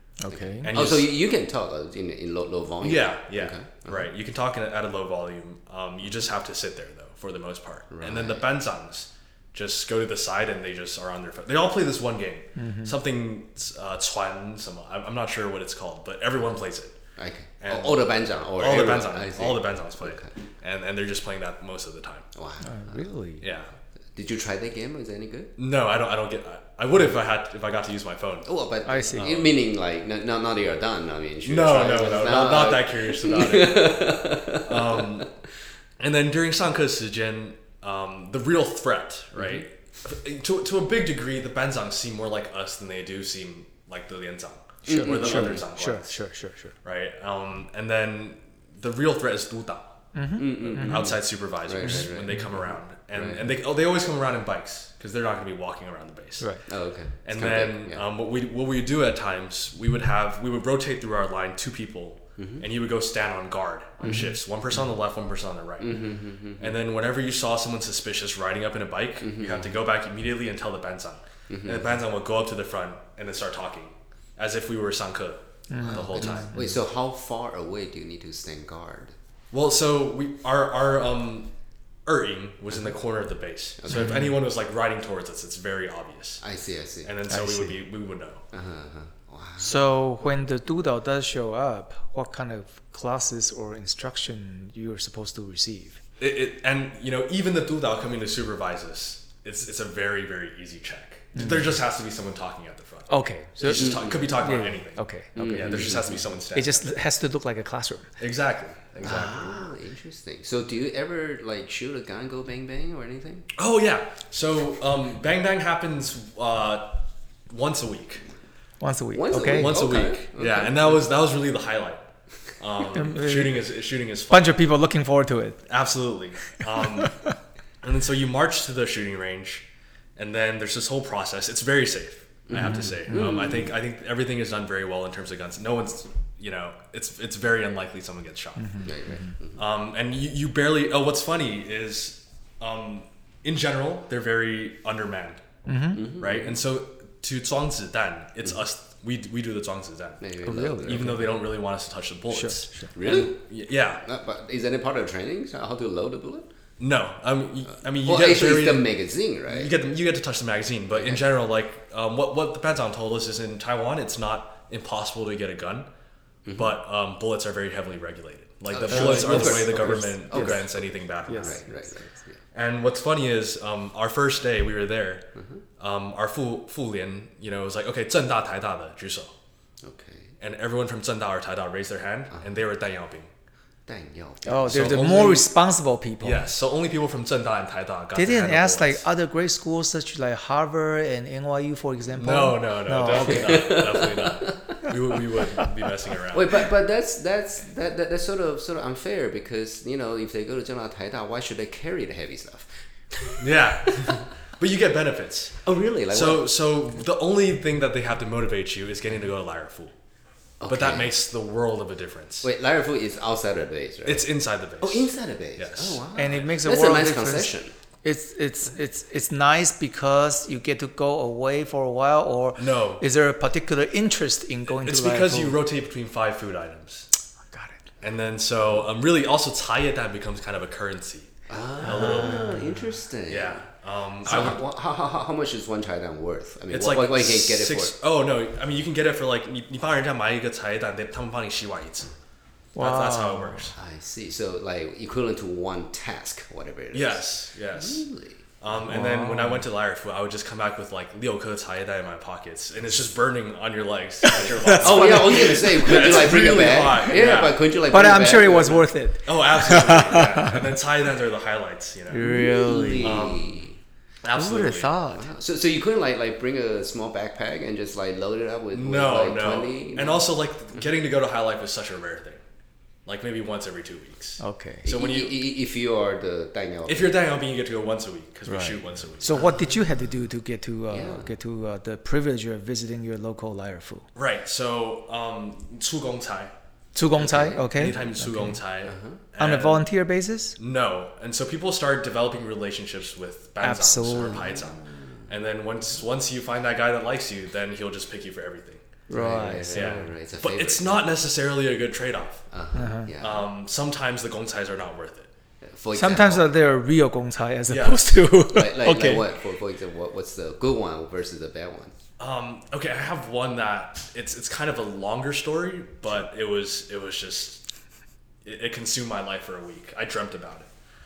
Okay. And Mm-hmm. Oh, so just- you, you can talk uh, in in low, low volume. Yeah, yeah, Okay. right. You can talk in, at a low volume. Um, you just have to sit there though, for the most part. And then the banzangs just go to the side and they just are on their phone. They all play this one game, Mm-hmm. something uh, 传 some. I'm I'm not sure what it's called, but everyone plays it. Okay. And- all the banzang or All everyone- the I banzangs, see. all the banzangs play it, and and they're just playing that most of the time. Wow. Really? Yeah. Did you try that game? Is it any good? No, I don't. I don't get. I, I would if I had if I got to use my phone. Oh, but I see. You meaning like no, no, now that you're done. I mean, you should No, try no, it. no, Now, not, not uh, that curious about it. um, and then during Sanka Sujin, um, the real threat, right? To, to a big degree, the Banzang seem more like us than they do seem like the Lianzang sure, or the other Zang Sure, clans, sure, sure, sure. right? Um, and then the real threat is Duda, outside supervisors right, right. when they come around. and Right. and they oh, they always come around in bikes because they're not going to be walking around the base. Right. Oh, okay. It's And kinda then big, yeah. um, what we what we do at times we would have we would rotate through our line two people Mm-hmm. and you would go stand on guard on shifts one person on the left one person on the right Mm-hmm, and then whenever you saw someone suspicious riding up in a bike Mm-hmm, you have to go back immediately and tell the banzan and the banzan will go up to the front and then start talking as if we were sanke the whole time Wait, so how far away do you need to stand guard? well, so we our our um Erting was in the corner of the base. So if anyone was like riding towards us, it's very obvious. I see, I see. Uh-huh, And then so I we see. would be we would know. So when the doodle does show up, what kind of classes or instruction you are supposed to receive? It, it, and you know, even the Dudao coming to supervise us, it's it's a very, very easy check. There just has to be someone talking at the front. Okay. Mm-hmm. Oh, So mm-hmm. It's just talk, could be talking about anything. okay. Okay. Yeah, there just has to be someone standing. It just has to look like a classroom. exactly. Exactly. Ah, interesting. So do you ever like shoot a gun, go bang bang, or anything? Oh yeah. So um, Bang Bang happens uh, once a week. Once a week. Once a okay. week. Once Okay, a week. Yeah, and that was that was really the highlight. Um, shooting is shooting is fun. Bunch of people looking forward to it. Absolutely. Um, and then so you march to the shooting range, and then there's this whole process. It's very safe, I Mm-hmm. have to say. Um, I think I think everything is done very well in terms of guns. No one's, you know, it's it's very unlikely someone gets shot. Mm-hmm. Right, right. Um, and you, you barely. Oh, what's funny is, um, in general, they're very undermanned, Mm-hmm. Mm-hmm. right? And so to Zhuangzidan, it's us. We, we do the Zhuangzidan, Maybe Oh, not. really? even though they don't really want us to touch the bullets. sure. Really? Y- Yeah, Uh, but is that a part of training? So how to load a bullet? no. I mean, you, I mean, you well, get actually, very, it's the magazine, right? you get them, you get to touch the magazine. But in general, like um, what what the Pentagon told us is in Taiwan, it's not impossible to get a gun, but um, bullets are very heavily regulated. Like the Mm-hmm. Uh, sure. bullets Of are the course, way the of course. government Yes. grants anything back. from us. Right, right, right. Yeah. And what's funny is um, our first day we were there, Mm-hmm. um, our Fu Fu Lian, you know, was like okay, 正大台大的举手, Okay. and everyone from 正大 or 台大 raised their hand, Uh-huh. and they were 弹药兵.弹药。 Oh, they're So the more only- responsible people. Yes, so only people from 正大 and 台大 got. They their didn't hand on ask like bullets. other great schools such like Harvard and NYU, for example. No, no, no, okay. definitely not. Definitely not. We would, we would be messing around. Wait, but but that's that's that, that that's sort of sort of unfair because you know if they go to Zhenghua Taida, why should they carry the heavy stuff? Yeah, but you get benefits. Oh, really? Like So, what? so the only thing that they have to motivate you is getting to go to Lyrafu, but that Okay. makes the world of a difference. wait, Lyrafu is outside the base, right? It's inside the base. oh, inside the base. Yes. Oh, wow. And it makes a that's a world nice difference. concession. It's it's it's it's nice because you get to go away for a while, or No. Is there a particular interest in going it's to? Lion because Pool? you rotate between five food items, got it. and then so um, really also Taiyetan becomes kind of a currency. Ah, interesting. Yeah. Um, So how, how, how, how much is one Taida worth? I mean, it's what, like what, what you can get it six- for? Oh no! I mean, you can get it for like 你你帮人家买一个茶叶蛋，they他们帮你洗碗一次。That's, that's how it works. I see. So like equivalent to one task, whatever it is. Yes. Yes. Really? Um, and then when I went to Lyrefu, I would just come back with like Leo Ke in my pockets, and it's just burning on your legs. as you're walking. Oh yeah, I was gonna say, could you That's like bring it really back? hot, Yeah, yeah. but could you like? But bring I'm back? sure it was worth it. oh, absolutely. Yeah. And then Thaidans are the highlights, you know. Really? Who would Absolutely. have thought? Um, So, so you couldn't like like bring a small backpack and just like load it up with, with No, like no. twenty. And also, like getting to go to High Life was such a rare thing. Like maybe once every two weeks. Oh. Okay. So when I- you, i- if you are the Daniel, if you're Dang Albin, you get to go once a week because we Right. shoot once a week. So what did you have to do to get to uh, Yeah. get to uh, the privilege of visiting your local liar food? Right. So um, 出公差. Zugongcai, okay, Anytime 出公差. Uh-huh. on a And- volunteer basis. No, and so people start developing relationships with banzans or Absolutely. paizan, and then once once you find that guy that likes you, then he'll just pick you for everything. right, Right. right, Yeah, right, right, it's a but favorite. it's not necessarily a good trade-off. Uh-huh, Yeah. Um, sometimes the gongsais are not worth it. for Sometimes example, there are real gongcai as Yeah. opposed to like, like, okay. like what for, for example, what, what's the good one versus the bad one? Um, okay, I have one that it's it's kind of a longer story, but it was it was just it, it consumed my life for a week. I dreamt about it.